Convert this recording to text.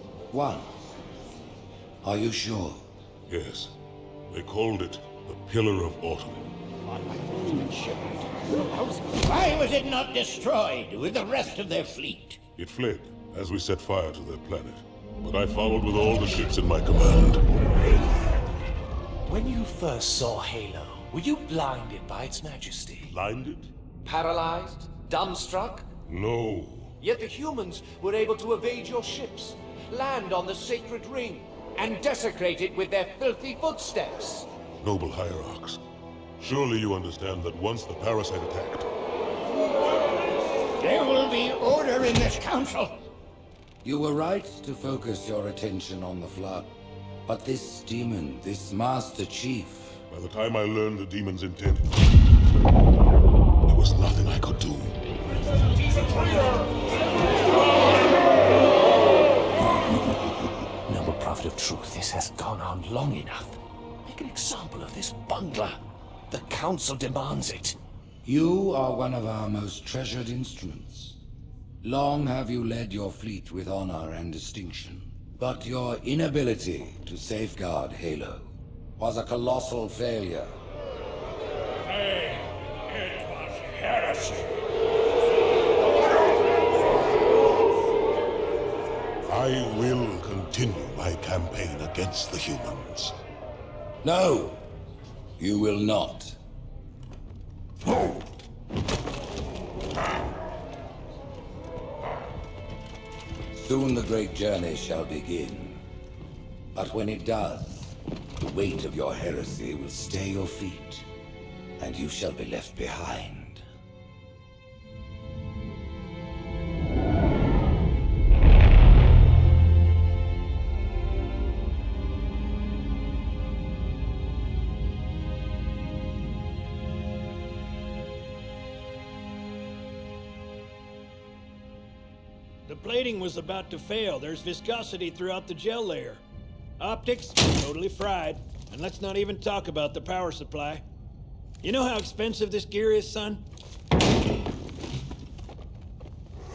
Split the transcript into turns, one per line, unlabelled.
One. Are you sure?
Yes. They called it the Pillar of Autumn.
Why was it not destroyed with the rest of their fleet?
It fled as we set fire to their planet. But I followed with all the ships in my command.
When you first saw Halo, were you blinded by its majesty?
Blinded?
Paralyzed? Dumbstruck?
No.
Yet the humans were able to evade your ships, land on the sacred ring, and desecrate it with their filthy footsteps.
Noble Hierarchs. Surely you understand that once the parasite attacked,
There will be order in this council.
You were right to focus your attention on the Flood. But this demon, this Master Chief,
by the time I learned the demon's intent, there was nothing I could do.
Noble Prophet of Truth, this has gone on long enough. Make an example of this bungler. The Council demands it.
you are one of our most treasured instruments. Long have you led your fleet with honor and distinction. But your inability to safeguard Halo was a colossal failure.
It was heresy.
I will continue my campaign against the humans.
No, you will not. Soon the great journey shall begin. But when it does, the weight of your heresy will stay your feet, and you shall be left behind.
Plating was about to fail. There's viscosity throughout the gel layer. Optics, totally fried. And let's not even talk about the power supply. You know how expensive this gear is, son?